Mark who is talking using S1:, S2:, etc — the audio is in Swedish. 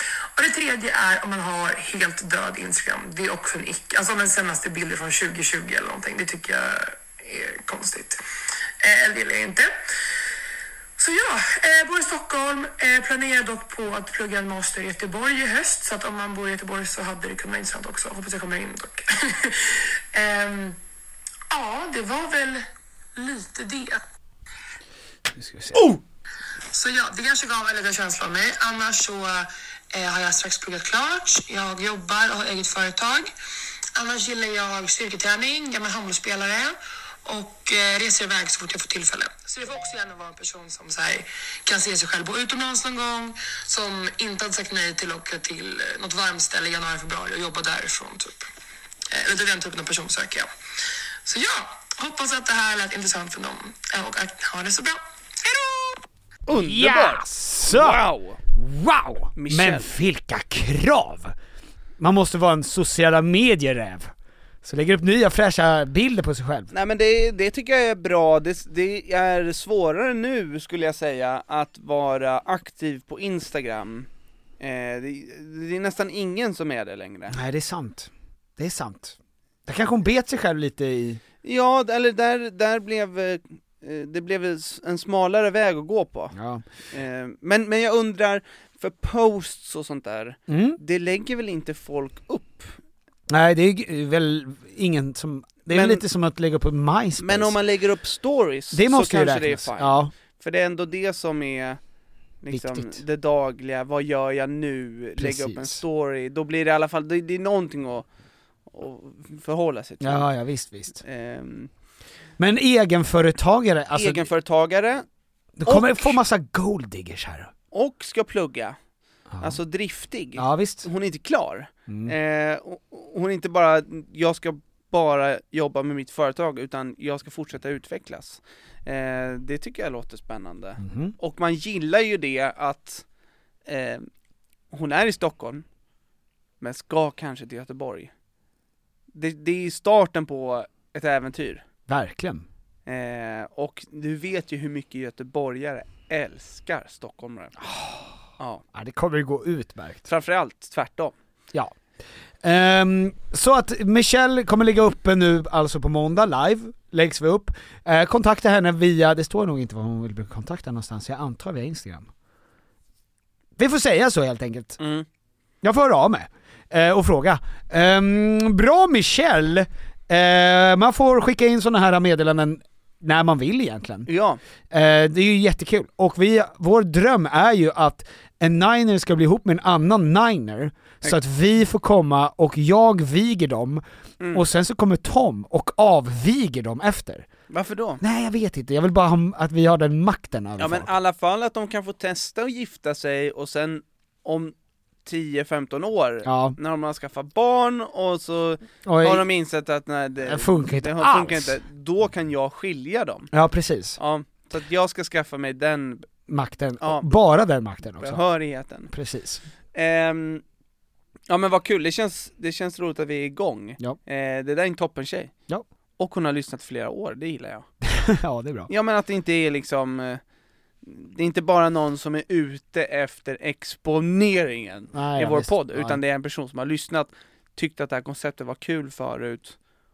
S1: Och det tredje är om man har helt död Instagram. Det är också en ick. Alltså om den senaste bilden från 2020 eller någonting. Det tycker jag är konstigt. Eh, Eller det gillar jag inte. Så ja, eh, bor i Stockholm, eh, planerar dock på att plugga en master i Göteborg i höst. Så att om man bor i Göteborg så hade det kunnat vara intressant också. Hoppas jag kommer in dock. Ehm, ja, det var väl lite det. Så ja, det kanske gav en liten känsla av mig. Annars så eh, har jag strax pluggat klart. Jag jobbar och har eget företag. Annars gillar jag styrketräning, jag är handbollsspelare och eh, reser iväg så fort jag får tillfälle. Så det får också gärna vara en person som så här, kan se sig själv bo utomlands någon gång, som inte hade sagt nej till att åka till eh, något varmt ställe i januari, februari och jobba därifrån typ. Eh, Lite den typen av person söker jag. Så ja, hoppas att det här lät intressant för någon eh, och att ha det så bra. Hej då!
S2: Underbart!
S3: Jaså!
S2: Wow!
S3: Wow!
S2: Michelle.
S3: Men vilka krav! Man måste vara en sociala medieräv. Så lägger upp nya fräscha bilder på sig själv.
S2: Nej men det, det tycker jag är bra, det, det är svårare nu skulle jag säga att vara aktiv på Instagram eh, det, det är nästan ingen som är det längre.
S3: Nej det är sant. Det är sant. Där kanske hon bet sig själv lite i...
S2: Ja, d- eller där, där blev eh, eh, det blev s- en smalare väg att gå på.
S3: Ja.
S2: Eh, Men, men jag undrar, för posts och sånt där,
S3: Mm.
S2: det lägger väl inte folk upp?
S3: Nej det är ju väl ingen som... Det är
S2: Men-
S3: väl lite som att lägga upp på MySpace.
S2: Men om man lägger upp stories
S3: det måste
S2: så
S3: ju
S2: kanske
S3: räknas.
S2: det är fine.
S3: Ja.
S2: För det är ändå det som är liksom
S3: Viktigt.
S2: det dagliga, vad gör jag nu, lägga upp en
S3: Precis.
S2: story, då blir det i alla fall, det, det är någonting att, att förhålla sig till.
S3: ja, ja visst visst.
S2: Ehm,
S3: Men egenföretagare, alltså
S2: egenföretagare
S3: du kommer
S2: och-
S3: få massa gold diggers här.
S2: och ska plugga, alltså driftig.
S3: Ja visst.
S2: Hon är inte klar. Eh, och- och hon är inte bara, jag ska bara jobba med mitt företag utan jag ska fortsätta utvecklas. Eh, det tycker jag låter spännande.
S3: Mhm.
S2: Och man gillar ju det att eh, hon är i Stockholm, men ska kanske till Göteborg. Det, det är starten på ett äventyr.
S3: Verkligen.
S2: Eh, och du vet ju hur mycket göteborgare älskar stockholmare. Ja,
S3: Ja, det kommer ju gå utmärkt.
S2: framförallt tvärtom.
S3: Ja. Ehm, så att Michelle kommer ligga uppe nu alltså på måndag live, läggs vi upp. Eh, kontakta henne via, det står nog inte vad hon vill bli kontaktad någonstans, jag antar via Instagram. Vi får säga så helt enkelt.
S2: Mm.
S3: Jag får höra av mig eh, och fråga. Ehm, bra Michelle! Eh, man får skicka in sådana här meddelanden när man vill egentligen.
S2: Ja,
S3: Eh, det är ju jättekul. Och vi, vår dröm är ju att en niner ska bli ihop med en annan niner, så att vi får komma och jag viger dem,
S2: Mm.
S3: och sen så kommer Tom och avviger dem efter.
S2: varför då?
S3: Nej jag vet inte, jag vill bara ha, att vi har den makten över
S2: Ja men i
S3: folk.
S2: alla fall att de kan få testa att gifta sig och sen om 10-15 år,
S3: Ja.
S2: när de har skaffat barn och så
S3: Och,
S2: har de insett att nej, det,
S3: Det funkar inte
S2: det har- funkar
S3: alls.
S2: inte, då kan jag skilja dem.
S3: Ja precis,
S2: Ja, så att jag ska skaffa mig den
S3: makten.
S2: Ja.
S3: Bara den makten också.
S2: behörigheten.
S3: Precis.
S2: Ehm, ja men vad kul, det känns, det känns roligt att vi är igång.
S3: Ja.
S2: Eh, det där är en toppen tjej.
S3: Ja.
S2: Och hon har lyssnat flera år, det gillar jag.
S3: ja det är bra.
S2: Ja men att det inte är liksom eh, det är inte bara någon som är ute efter exponeringen
S3: Nej,
S2: i
S3: ja,
S2: vår
S3: visst.
S2: podd,
S3: Ja.
S2: utan det är en person som har lyssnat, tyckt att det här konceptet var kul förut,